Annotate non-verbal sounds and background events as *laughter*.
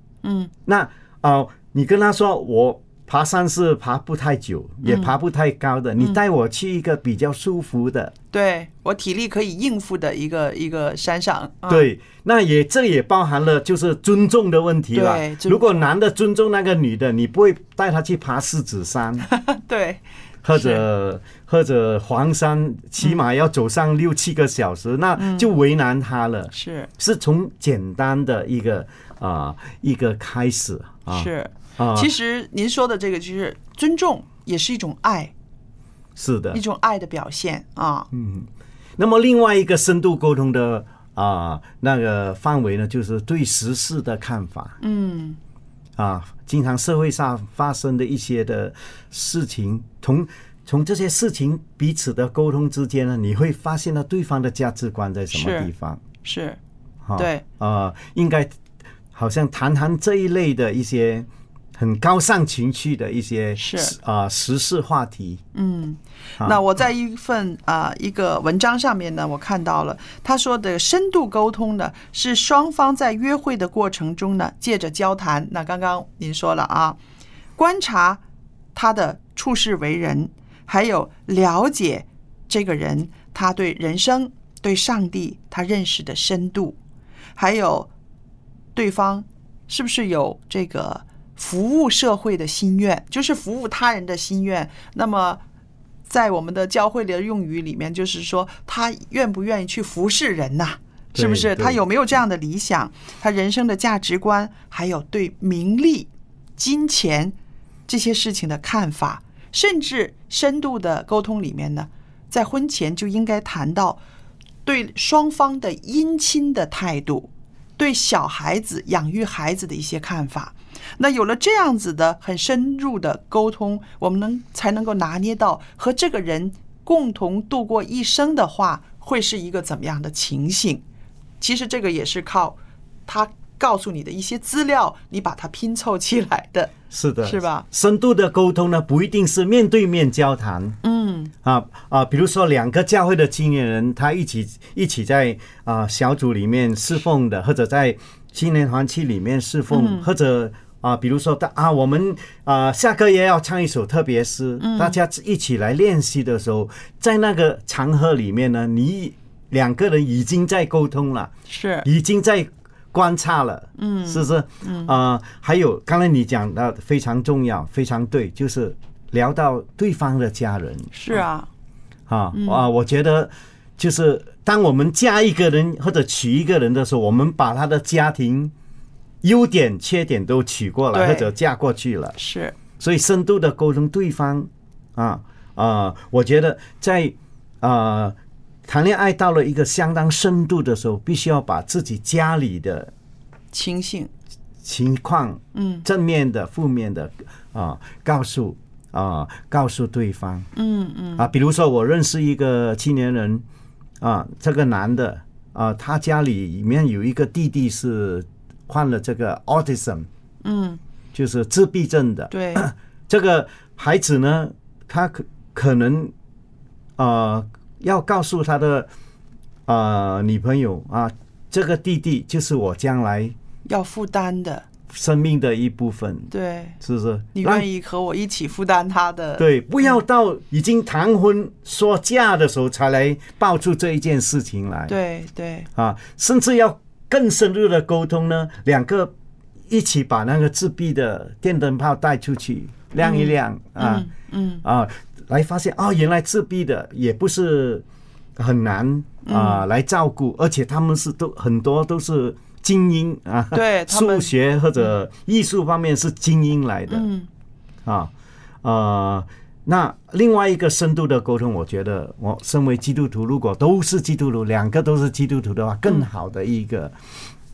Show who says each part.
Speaker 1: 嗯，
Speaker 2: 那啊、你跟他说我爬山是爬不太久，也爬不太高的，你带我去一个比较舒服的，
Speaker 1: 对我体力可以应付的一个一个山上，嗯，
Speaker 2: 对，那也这也包含了就是尊重的问题了
Speaker 1: 对。尊
Speaker 2: 如果男的尊重那个女的，你不会带她去爬狮
Speaker 1: *laughs*
Speaker 2: 子山
Speaker 1: 对，
Speaker 2: 或者或者黄山，起码要走上六七个小时，
Speaker 1: 嗯
Speaker 2: 那就为难她了。
Speaker 1: 是
Speaker 2: 是从简单的一个啊、一个开始啊，
Speaker 1: 是。
Speaker 2: 啊
Speaker 1: 其实您说的这个就是尊重，也是一种爱，
Speaker 2: 是的
Speaker 1: 一。种爱的表现啊。
Speaker 2: 嗯那么另外一个深度沟通的啊、那个范围呢，就是对时事的看法。嗯，啊，经常社会上发生的一些的事情，从从这些事情彼此的沟通之间呢，你会发现到对方的价值观在什么
Speaker 1: 是
Speaker 2: 地方。
Speaker 1: 是，
Speaker 2: 哈
Speaker 1: 对，
Speaker 2: 啊，应该好像谈谈这一类的一些很高尚情趣的一些
Speaker 1: 是
Speaker 2: 啊、时事话题。
Speaker 1: 嗯，
Speaker 2: 啊
Speaker 1: 那我在一份啊、呃一个文章上面呢，我看到了他说的深度沟通呢，是双方在约会的过程中呢，借着交谈，那刚刚您说了啊，观察他的处世为人，还有了解这个人他对人生、对上帝他认识的深度，还有对方是不是有这个服务社会的心愿，就是服务他人的心愿。那么，在我们的教会里的用语里面，就是说他愿不愿意去服侍人呐、
Speaker 2: 对
Speaker 1: 是不是？
Speaker 2: 对
Speaker 1: 他有没有这样的理想？他人生的价值观，还有对名利、金钱这些事情的看法，甚至深度的沟通里面呢，在婚前就应该谈到对双方的姻亲的态度，对小孩子养育孩子的一些看法。那有了这样子的很深入的沟通，我们能才能够拿捏到和这个人共同度过一生的话，会是一个怎么样的情形？其实这个也是靠他告诉你的一些资料，你把它拼凑起来的。
Speaker 2: 是的，
Speaker 1: 是吧？
Speaker 2: 深度的沟通呢，不一定是面对面交谈。嗯，啊啊，比如说两个教会的青年人，他一起一起在啊、小组里面侍奉的，或者在青年团契里面侍奉，或者啊，比如说大啊，我们啊下个月要唱一首特别诗，大家一起来练习的时候，在那个场合里面呢，你两个人已经在沟通了，
Speaker 1: 是
Speaker 2: *laughs* 已经在观察了，嗯，是不是？嗯啊、还有刚才你讲的非常重要，非常对，就是聊到对方的家人
Speaker 1: 是啊，
Speaker 2: 啊啊，我觉得就是当我们嫁一个人或者娶一个人的时候，我们把他的家庭优点、缺点都娶过来
Speaker 1: 对
Speaker 2: 或者嫁过去了，
Speaker 1: 是
Speaker 2: 所以深度的沟通对方啊啊，我觉得在啊谈恋爱到了一个相当深度的时候，必须要把自己家里的
Speaker 1: 情形，
Speaker 2: 情况，
Speaker 1: 嗯
Speaker 2: 正面的、负面的啊、告诉啊、告诉对方，
Speaker 1: 嗯嗯，
Speaker 2: 啊，比如说我认识一个青年人，啊，这个男的啊，他家里里面有一个弟弟是患了这个 autism，
Speaker 1: 嗯，
Speaker 2: 就是自闭症的。
Speaker 1: 对，
Speaker 2: 这个孩子呢，他可可能呃要告诉他的呃女朋友啊，这个弟弟就是我将来
Speaker 1: 要负担的，
Speaker 2: 生命的一部分，
Speaker 1: 对
Speaker 2: 是不是？
Speaker 1: 你
Speaker 2: 让
Speaker 1: 愿意和我一起负担他的，
Speaker 2: 对，不要到已经谈婚说嫁的时候才来爆出这一件事情来。
Speaker 1: 对对
Speaker 2: 啊，甚至要更深入的沟通呢，两个一起把那个自闭的电灯泡带出去亮一亮、啊、
Speaker 1: 嗯
Speaker 2: 啊，来发现哦，原来自闭的也不是很难
Speaker 1: 嗯
Speaker 2: 啊、来照顾，而且他们是都很多都是精英啊，
Speaker 1: 对他们
Speaker 2: 数学或者艺术方面是精英来的，
Speaker 1: 嗯，
Speaker 2: 啊，呃，那另外一个深度的沟通，我觉得我身为基督徒，如果都是基督徒，两个都是基督徒的话，更好的一个、